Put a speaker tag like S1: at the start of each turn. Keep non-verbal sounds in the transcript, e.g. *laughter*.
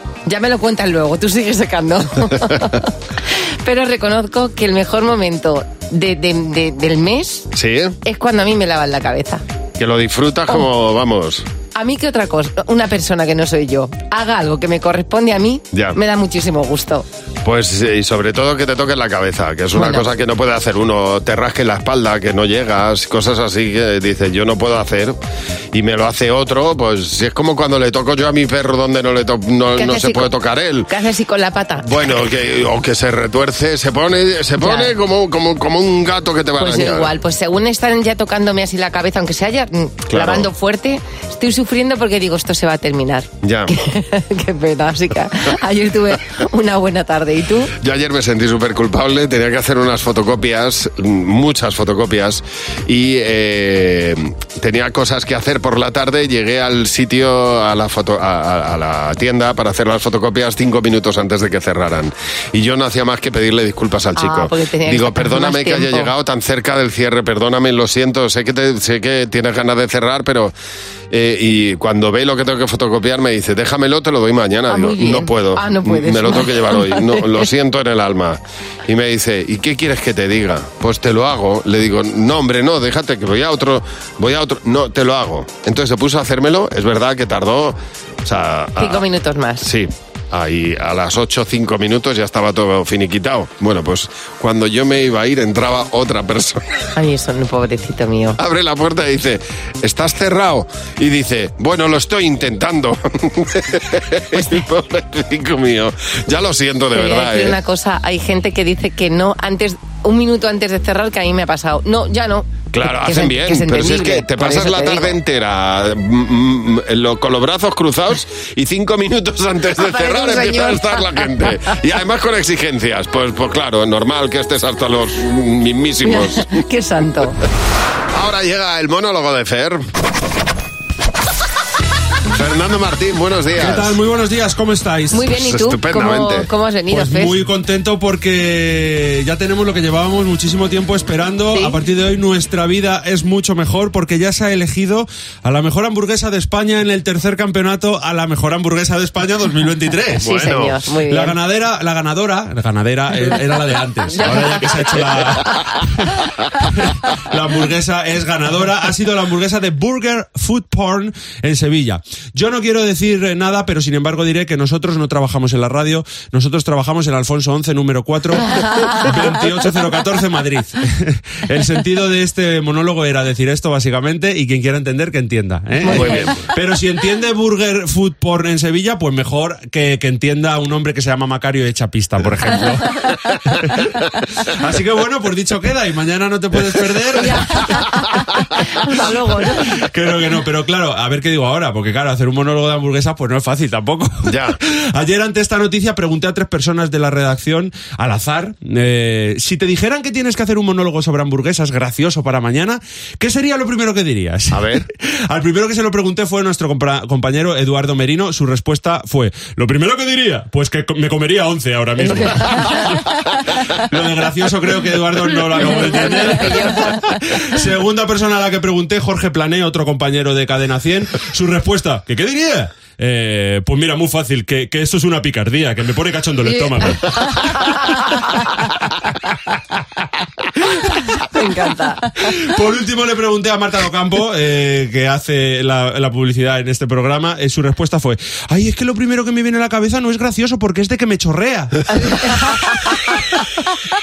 S1: ya me lo cuentas luego, tú
S2: *laughs*
S1: sigues secando. Pero reconozco que el mejor momento de- de- de- del mes
S3: Sí,
S1: es cuando a mí me lavan la cabeza.
S3: que lo
S1: Oh.
S3: disfrutas como, vamos,
S1: A mí que otra cosa, una persona que no soy yo, haga algo que me corresponde a mí,
S3: Ya.
S1: me da muchísimo gusto.
S3: pues y sobre todo que te toques la cabeza, que es una
S1: Bueno.
S3: cosa que no puede hacer uno, te rasque la espalda, que no llegas, cosas así que dices yo no puedo hacer y me lo hace otro, pues si es como cuando le toco yo a mi perro donde no, le to- no,
S1: ¿Qué
S3: no
S1: haces
S3: se
S1: si
S3: puede
S1: con-
S3: tocar él.
S1: ¿Qué haces así con la pata?
S3: Bueno, que, o que se retuerce, se pone, se pone
S1: Ya.
S3: como, como, como un gato que te va a
S1: Pues yo
S3: arañar.
S1: igual, pues según están ya tocándome así la cabeza, aunque se haya mm,
S3: Claro.
S1: clavando fuerte, estoy sufriendo porque digo, esto se va a terminar. *laughs*
S3: Ya.
S1: Qué pena, así que ayer tuve una buena tarde. ¿Y tú?
S3: Yo ayer me sentí súper culpable, tenía que hacer unas fotocopias, mm, muchas fotocopias, y eh, tenía cosas que hacer por la tarde. Llegué al sitio, a la, foto, a, a- a la tienda para hacer las fotocopias cinco minutos antes de que cerraran. Y yo no hacía más que pedirle disculpas al
S1: Ah,
S3: chico.
S1: porque tenía que
S3: Digo,
S1: estar con
S3: perdóname
S1: más
S3: que haya
S1: tiempo".
S3: llegado tan cerca del cierre, perdóname, lo siento, sé que, te- sé que tienes ganas de cerrar, pero... eh, y cuando ve lo que tengo que fotocopiar me dice, déjamelo, te lo doy mañana.
S1: Ah,
S3: Digo,
S1: muy bien.
S3: no puedo.
S1: Ah, no puedes.
S3: Me lo tengo que llevar hoy.
S1: *laughs*
S3: No, *laughs* lo siento en el alma. Y me dice, ¿y qué quieres que te diga? Pues te lo hago. Le digo, no, hombre, no, déjate que voy a otro, voy a otro. No, te lo hago. Entonces se puso a hacérmelo. Es verdad que tardó, o sea... a-
S1: Cinco minutos más.
S3: Sí. Ahí a las 8 5 minutos ya estaba todo finiquitado. Bueno, pues cuando yo me iba a ir entraba otra persona.
S1: *laughs* Ay, eso, no, pobrecito mío.
S3: Abre la puerta y dice, "¿Estás cerrado?" Y dice, "Bueno, lo estoy intentando." *laughs*
S1: Pues
S3: Y *laughs* Pobrecito mío. Ya lo siento de
S1: Te voy a
S3: verdad.
S1: decir
S3: ¿eh?
S1: una cosa, hay gente que dice que no antes, un minuto antes de cerrar, que a mí me ha pasado. No, ya no.
S3: Claro,
S1: Que- que
S3: hacen
S1: es-
S3: bien,
S1: que es
S3: pero si es que
S1: entendible,
S3: te
S1: por
S3: pasas
S1: eso
S3: la
S1: te
S3: tarde
S1: digo.
S3: entera mm, mm, lo- con los brazos cruzados y cinco minutos antes de
S1: *laughs* Aparece
S3: cerrar
S1: un
S3: empieza a
S1: señor.
S3: estar la gente. Y además con exigencias. Pues, pues claro, normal que estés hasta los
S1: *laughs*
S3: mismísimos.
S1: Qué santo.
S3: Ahora llega el monólogo de Fer. Fernando Martín, buenos días.
S4: ¿Qué tal? Muy buenos días, ¿cómo estáis?
S1: Muy bien, ¿y tú? ¿Cómo,
S3: Estupendamente.
S1: cómo has venido,
S4: Pues
S1: Fes? *laughs*
S4: muy contento porque ya tenemos lo que llevábamos muchísimo tiempo esperando.
S1: Sí.
S4: A partir de hoy nuestra vida es mucho mejor porque ya se ha elegido a la mejor hamburguesa de España en el tercer campeonato a la mejor hamburguesa de
S1: *laughs*
S4: España 2023.
S1: Sí, señor, muy bien.
S4: La ganadera, la ganadora, la ganadera eh, era la de
S1: *laughs*
S4: antes. Ahora *laughs* ya que se ha hecho la, la hamburguesa es ganadora. Ha sido la hamburguesa de Burger Food Porn en Sevilla. Yo no quiero decir eh, nada, pero sin embargo diré que nosotros no trabajamos en la radio. Nosotros trabajamos en Alfonso 11, número 4, 28014, Madrid. *laughs* El sentido de este monólogo era decir esto básicamente y quien quiera entender que entienda. ¿eh?
S3: Muy bien.
S4: Pero si entiende Burger Food Porn en Sevilla, pues mejor que, que entienda a un hombre que se llama Macario Echapista,
S3: *laughs*
S4: por ejemplo. Así que bueno, pues dicho queda y mañana no te puedes perder. *laughs*
S1: Hasta luego, ¿no?
S4: Creo que no, pero claro, a ver qué digo ahora, porque claro, hacer un monólogo de hamburguesas pues no es fácil tampoco.
S3: Ya.
S4: Ayer ante esta noticia pregunté a tres personas de la redacción al azar, eh, si te dijeran que tienes que hacer un monólogo sobre hamburguesas gracioso para mañana, ¿qué sería lo primero que dirías?
S3: A ver.
S4: *laughs* al primero que se lo pregunté fue nuestro compra- compañero Eduardo Merino, su respuesta fue, lo primero que diría, pues que co- me comería 11 ahora mismo. lo de gracioso creo que Eduardo no lo acabó de entender. Segunda persona a la que pregunté, Jorge Plané, otro compañero de Cadena 100, su respuesta, ¿qué, qué diría? Eh, pues mira, muy fácil, que, que esto es una picardía, que me pone cachondo el estómago.
S1: Me encanta.
S4: Por último le pregunté a Marta Docampo, eh, que hace la, la publicidad en este programa, eh, su respuesta fue, ay, es que lo primero que me viene a la cabeza no es gracioso porque es de que me chorrea.